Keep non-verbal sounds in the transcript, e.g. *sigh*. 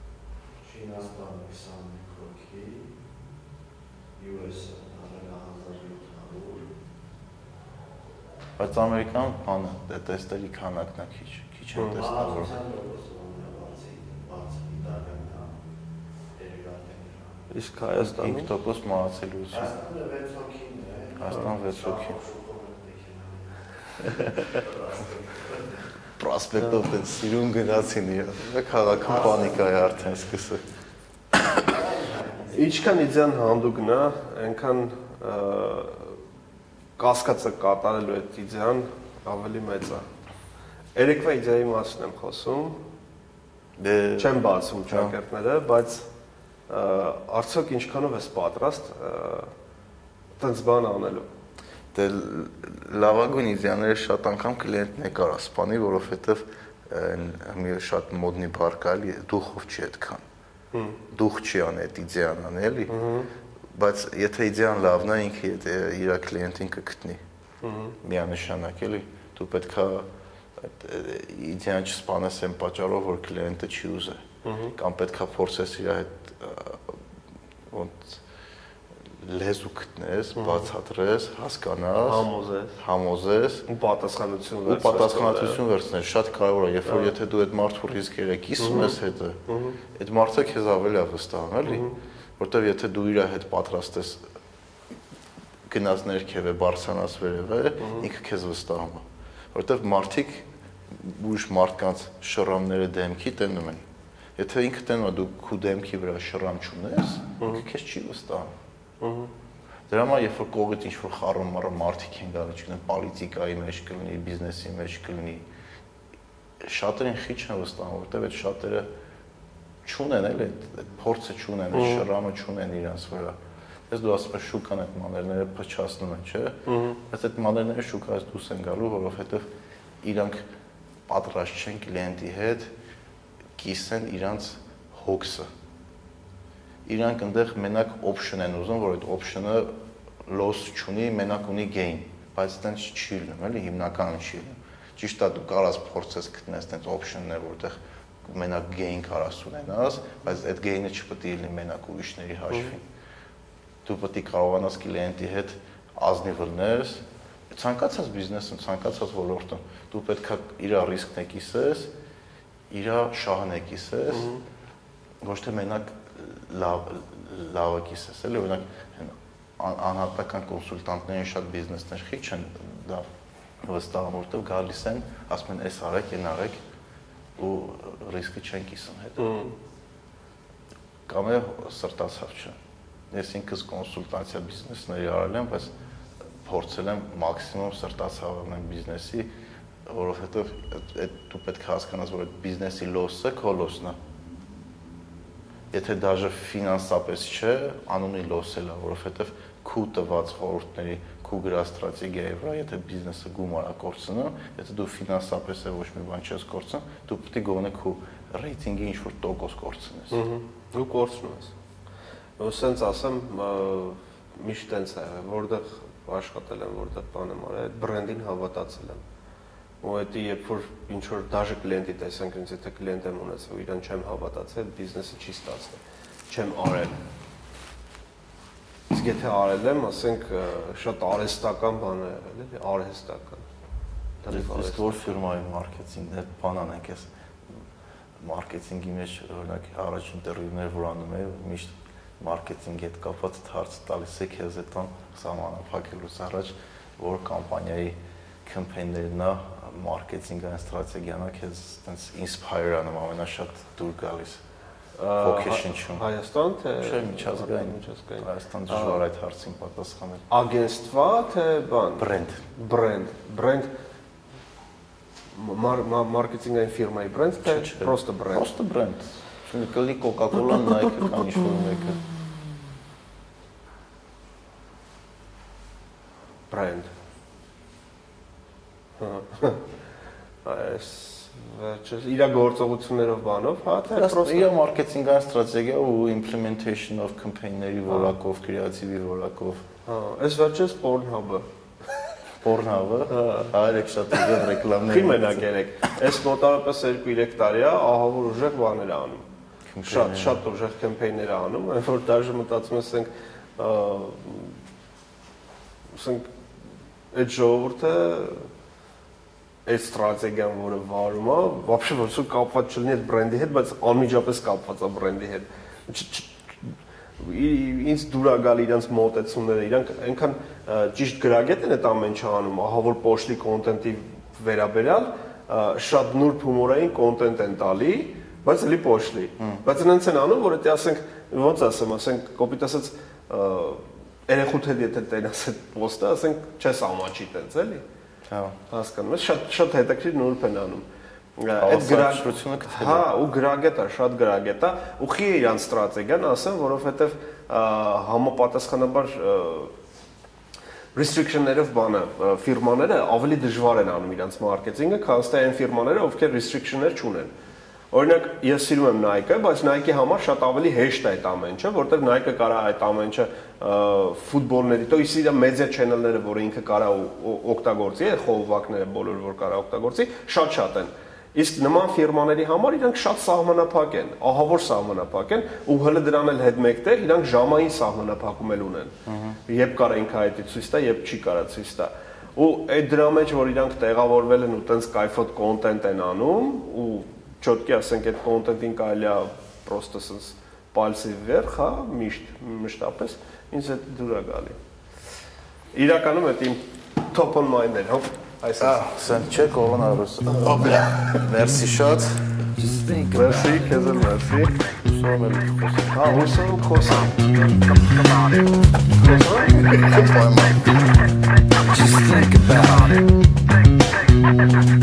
Չինաստան 21 հոգի, US-ը 1700, Բայց Ամերիկան բանը դե տեստերի քանակն է քիչ, քիչ են տեստավոր։ Իսկ Հայաստանում 5% մահացելիություն։ Հայաստանը 6 հոգին է։ Հայաստան 6 հոգի։ *laughs* Պրոսպեկտով դեն սիրուն գնացին իրար։ Քաղաքում պանիկա է արդեն սկսել։ ինչքան իդեան հանդուգն է, այնքան կասկածը կատարելու այդ իդեան ավելի մեծ է։ Երեկվա իդեայի մասին եմ խոսում, Դե չեմ բացում ճակերտները, բայց արդյոք ինչքանով ես պատրաստ տենց բան անելու։ Դե լավագույն իդեաները շատ անգամ կլիենտն է կարա սպանի, որովհետև մի շատ մոդնի բարգ է, էլի, դուխով չի այդքան։ Դուխ չի անի այդ իդեան անի, էլի։ Բայց եթե իդեան լավն է, ինքը եթե իր կլիենտին կգտնի։ Միանշանակ էլի, դու պետքա այդ իդեան չսպանես այն պատճառով, որ կլիենտը չի ուզե։ Կամ պետքա փորձես իր հետ ոնց լեզու գտնես, բացատրես, հասկանաս, Համոզես համոզես ու պատասխանություն ու պատասխանատվություն վերցնել շատ կարևոր է, երբ որ եթե դու այդ մարդու ռիսկերը կիսում ես հետը, այդ մարդը քեզ ավելի է վստահում, էլի, որտեվ եթե դու իր հետ պատրաստ ես գնաց ներքև է, բարձրանաս վերև է, ինքը քեզ վստահում է, որտեվ մարդիկ ուրիշ մարդկանց շռամները դեմքի տենում են։ Եթե ինքը տենում է դու քու դեմքի վրա շռամ չունես, ինքը քեզ չի վստահում։ Դրա համար երբ որ կողից ինչ որ խառում մառը մարդիկ են գալու, չգիտեմ, պոլիտիկայի մեջ կլինի, բիզնեսի մեջ կլինի, շատերին խիչ են վստահում, որտեվ այդ շատերը չունեն էլ այդ փորձը չունեն, այդ շռամը չունեն իրանց վրա։ Ես դու ասում ես շուկան այդ մաներները փչացնում են, չէ՞։ Բայց այդ մաներները շուկայից դուրս են գալու, որովհետև իրանք պատրաստ չեն կլիենտի հետ կիսեն իրանց հոգսը իրանք այնտեղ մենակ option են ուզում, որ այդ option-ը loss չունի, մենակ ունի gain, բայց այտենց չի լինում, էլի հիմնականը չի լինում։ Ճիշտ է, դու կարաս փորձես գտնես այտենց option-ներ, որտեղ մենակ gain կարաս ունենաս, բայց այդ gain-ը չպետք է լինի մենակ ուրիշների հաշվին։ Դու պետք է կարողանաս կլիենտի հետ ազնիվ լինես, ցանկացած բիզնեսում, ցանկացած ոլորտում դու պետքա իր ռիսկն է կիսես, իր շահն է կիսես, ոչ թե մենակ լավ լավը կիսես, էլի օրինակ անհատական կոնսուլտանտներին շատ բիզնեսներ խիչ են դա վստահում, որտեղ գալիս են, ասում են, «Էս արեք, այն արեք» ու ռիսկը չեն կիսում հետո։ Կամ է սրտացավ չէ։ Ես ինքս կոնսուլտացիա բիզնեսների արել եմ, բայց փորձել եմ մաքսիմում սրտացավ անեմ բիզնեսի, որովհետև դու պետք է հասկանաս, որ այդ բիզնեսի loss-ը քո loss-ն է։ Եթե դաժե ֆինանսապես չէ, անունի loss-ել է, որովհետև քու տված խորհուրդների, քու գրած ստրատեգիայի վրա, եթե բիզնեսը գումար է կորցնում, եթե դու ֆինանսապես է ոչ մի բան չես կորցնում, դու պետք է գոնե քու ռեյտինգի ինչ որ տոկոս կորցնես։ Ու կորցնում ես։ Ու սենց ասեմ, միշտ տենց է, որտեղ աշխատել եմ, որտեղ բան եմ արել, այդ բրենդին հավատացել եմ։ Ու դա երբ որ ինչ որ դաժե կլիենտի տեսանք, ինձ եթե կլիենտ եմ ունեցել, իրան չեմ հավատացել, բիզնեսը չի ստացվել։ Չեմ արել։ Իսկ եթե արել եմ, ասենք շատ արհեստական բան է եղել, էլի, արհեստական։ Իսկ որ ֆիրմայի մարքեթինգն է, բան անենք ես մարքեթինգի մեջ օրինակ առաջին ինտերվյուներ որ անում եմ, միշտ մարքեթինգի հետ կապված հարց տալիս է քեզ այդան սահմանափակելուց առաջ, որ կամպանիայի կամպեյններն է մարքեթինգային ստրատեգիան է քեզ այտենց ինսպայր անում ամենաշատ դուր գալիս vocation-ում։ Հայաստան թե Չէ, միջազգային, միջազգային։ Հայաստան դժվար այդ հարցին պատասխանել։ Ագենստվա թե բան։ Բրենդ։ Բրենդ, բրենդ մարքեթինգային ֆիրմայի բրենդ թե պրոստը բրենդ։ Պրոստը բրենդ։ Շունի կլի Coca-Cola, Nike կամ ինչ-որ մեկը։ Բրենդ։ Այս վերջը իր գործողություններով բանով, հա, թե Պրոստը իր մարքեթինգային ստրատեգիա ու implementation of campaign-ների որակով, կրեատիվի որակով։ Հա, այս վերջերս Pornhub-ը։ Pornhub-ը, հա, երեք շատ ուժեղ ռեկլամներ։ Քի մենակ երեք։ Այս մոտավորապես 2-3 տարի է, ահավոր ուժեղ բաներ անում։ Շատ շատ ուժեղ կեմպեյներ անում, այնց որ դաժե մտածում ես ասենք ասենք այդ ժողովուրդը այդ ստրատեգիան, որը վարում է, вообще ոչ ոք կապված չլինի այդ բրենդի հետ, բայց անմիջապես կապված է բրենդի հետ ինձ դուր է գալի իրենց մոտեցումները, իրանք այնքան ճիշտ գրագետ են այդ ամեն չանում, ահա որ պոշտի կոնտենտի վերաբերյալ շատ նուրբ հումորային կոնտենտ են տալի, բայց էլի պոշտի։ Բայց այնց են անում, որ դա ասենք ոնց ասեմ, ասենք կոպիտ ասած երեխուդ հետ եթե տենաս այդ պոստը, ասենք չես ամաչի տենց էլի։ Հմ Հա։ Հասկանում ես, շատ շատ հետաքրքիր նուրբ են անում այդ գրագրությունը գտել։ Հա, ու գրագետ է, շատ գրագետ է, ու խի է իրանց ստրատեգիան, ասեմ, որովհետև համապատասխանաբար restriction-ներով բանը ֆիրմաները ավելի դժվար են անում իրանց մարքեթինգը, քան թե այն ֆիրմաները, ովքեր restriction-ներ չունեն։ Օրինակ, ես սիրում եմ Nike-ը, բայց Nike-ի համար շատ ավելի հեշտ է այդ ամենը, որտեղ Nike-ը կարա այդ ամենը ֆուտբոլների, то есть իր մեդիա չենելները, որ ինքը կարա օգտագործի, այդ խողովակները բոլորը, որ կարա օգտագործի, շատ-շատ են։ Իսկ նման ֆիրմաների համար իրանք շատ սահմանափակ են, ահավոր սահմանափակ են, ու հələ դրան էլ հետ մեկտեղ իրանք ժամային սահմանափակում էլ ունեն։ Երբ կարա ինքը այդ ցույց տա, երբ չի կարա ցույց տա։ Ու այդ դրա մեջ որ իրանք տեղավորվել են ու տենց կայֆոտ կոնտենտ են անում ու չոտկի ասենք այդ կոնտենտին կարելի է պրոստը sense պալսի վեր, հա, միշտ մշտապես ինձ այդ դուր է գալի։ Իրականում այդ իմ top on mind-ներ, հա Այսինքն, սենց չէ կողոնարուս։ Օբլա։ Մերսի շատ։ Մերսի, քեզ էլ մերսի։ Ուսում եմ խոսեմ։ Հա, ուսում խոսամ։ Խոսամ։ Just think about it.